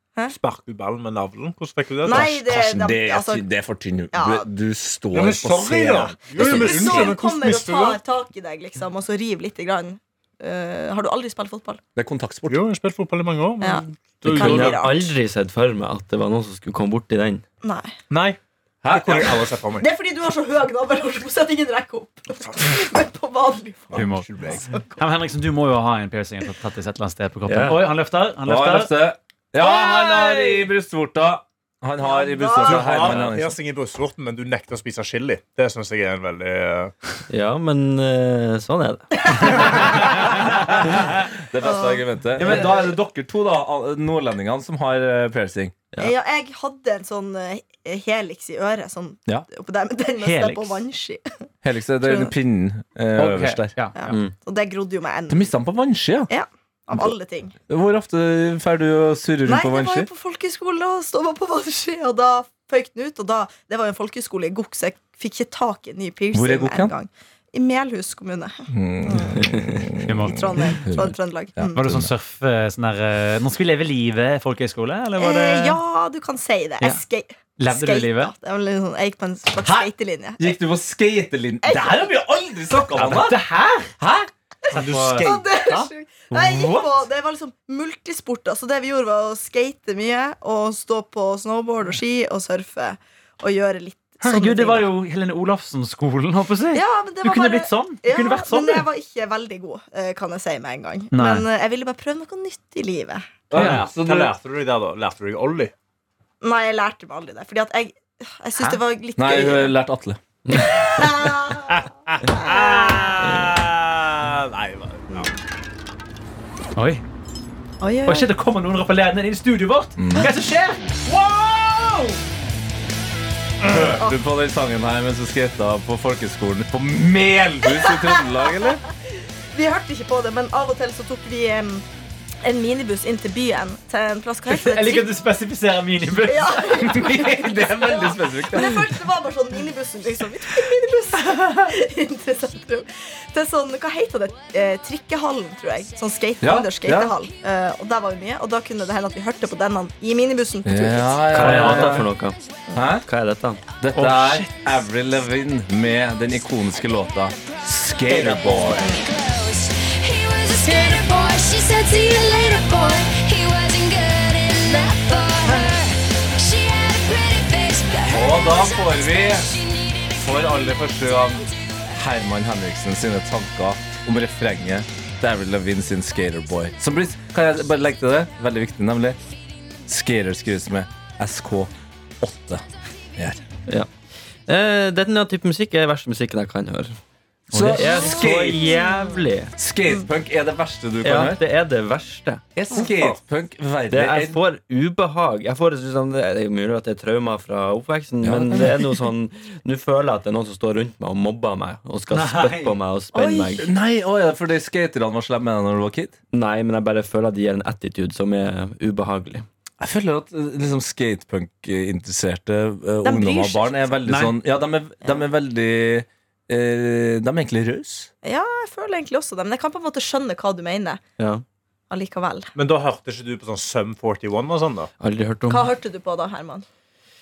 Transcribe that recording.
Hæ? Sparker du ballen med navlen? Hvordan fikk du det? til? Nei, det, Karsten, det er, altså, ty- det er for tynt. Ja. Du, du står Ja, men på sorry, da! scenen. Jo, jo, men Hvis unnskyld, noen men hvordan kommer og mister du tar det? tak i deg liksom, og så river litt, grann, eh, har du aldri spilt fotball? Det er kontaktsport. Jo, jeg har spilt fotball i mange år. Men... Ja. Du Det kan kunne bli rart. aldri sett for meg at det var noen som skulle komme borti den. Nei. Nei. Det kunne jeg aldri sett for meg. Det er fordi du har så høy navlepiercing at ingen rekker opp. Men på vanlig fall. Humor. Ja, men Henriksen, du må jo ha en piercing tatt- tatt i et eller annet sted på kroppen. Ja. Oi, han løfter. Han Ja, løfter. jeg løfter. Ja, han har i brystvorta. Han har i Du brystvorta Herman Altså, har Andersen. piercing i brystvorten, men du nekter å spise chili. Det syns jeg er en veldig øh, Ja, men eh, sånn er det. Det beste argumentet. men- da er det dere to, da, al- nordlendingene, som har eh, piercing. Ja. Ja, jeg hadde en sånn eh, helix i øret. Sånn, Ja. oppå der, men den mens jeg Helix. på vannski. Helix det er den pinnen eh, Ok, øverst der. Ja. Ja. Mm. Og det grodde jo meg Du ennå. mista den på vannski, ja. Av alle ting. Hvor ofte drar du og surrer Nei, rundt på det var vannski? jo på folkehøyskole, og stå på vannski, og da føyk den ut. Og da, det var jo en folkehøyskole i Gok, så jeg fikk ikke tak i en ny piercing Hvor er Gok med hen? en gang. I Melhus kommune. Humor. I Trondheim. Trond- Trøndelag. Ja. Mm. Var det sånn surfe sånn der, eh, Nå skal vi leve livet, folkehøyskole? Eller var det Eh, ja, du kan si det. Ja. Jeg skate. Levde du livet? Det var litt sånn, jeg gikk på en slags skatelinje. Gikk du på skatelinjen? Det her har vi aldri snakka om! Anna. Dette her? Hæ? Du Å, det er skata? sjukt. Nei, jeg gikk på, What? det var liksom multisport. da. Så det vi gjorde, var å skate mye og stå på snowboard og ski og surfe. Og gjøre litt Herregud, sånne det ting, var da. jo Helene Olafsen-skolen, håper jeg. å si. ja, men det Du var kunne bare- blitt sånn. Du kunne vært sånn, men jeg du. var ikke veldig god, eh, kan jeg si med en gang. Nei. Men eh, jeg ville bare prøve noe nytt i livet. Ja, så Hva du- lærte du deg der, da? Lærte du deg ollie? Nei, jeg lærte meg aldri det. Fordi at jeg, jeg syns det var litt Nei, hun har gøy. Ah. lært Atle. nei, hva- ja. Oi. Oi, oi, Oi, oi. shit, det kommer noen rappellerende inn i studioet vårt. Hva er det som skjer? Wow! Du på den sangen her mens du skata på folkeskolen på Melhus i Trøndelag, eller? Vi hørte ikke på det, men av og til så tok vi em, en minibuss inn til byen. Til en plass, hva heter Jeg det? liker at du spesifiserer minibuss. Ja, Det er veldig spesifikt. Men jeg følte det var bare sånn minibussen, liksom. Vi tok en minibuss inn til sentrum. Til sånn, hva heter det? Eh, trikkehallen, tror jeg. Sånn skate, Ja, Anders skatehall. Eh, og der var vi mye, og da kunne det hende at vi hørte på denne i minibussen på tur hit. Hva er dette ja, for noe? Hæ? Hva er dette? Dette er Avril Levin med den ikoniske låta Skaterboy. He was a skater boy. She said, See you later, boy. He wasn't good enough for her. She had a pretty face, but her Og da nose får was vi big. She needed a for aller første gang Herman Henriksen sine tanker om refrenget til Avril Levin sin Skaterboy. Som blir, kan jeg bare legge til det? Veldig viktig, nemlig. Skater skrives med SK8. Her. Ja. Eh, denne type musikk er verste musikken jeg kan høre. Så Det er så skate, jævlig. skatepunk er det verste du kan Ja, høre? det er det verste. Er skatepunk Det, verre jeg enn får ubehag. Jeg får, liksom, det er mulig at det er traumer fra oppveksten, men det er noe sånn Nå føler jeg at det er noen som står rundt meg og mobber meg og skal spytte på meg og spenne Oi. meg. Nei, å ja, fordi skaterne var slemme med deg når du var kid? Nei, men jeg bare føler at de gir en attitude som er ubehagelig. Jeg føler at eh, liksom, skatepunk-interesserte eh, bryr ungdom og seg barn er veldig Nei. sånn Ja, de er, de er veldig eh, De er egentlig rause. Ja, jeg føler egentlig også det, men jeg kan på en måte skjønne hva du mener Ja, allikevel. Men da hørte ikke du på sånn Sum 41 og sånn, da? Aldri hørt om. Hva hørte du på da, Herman?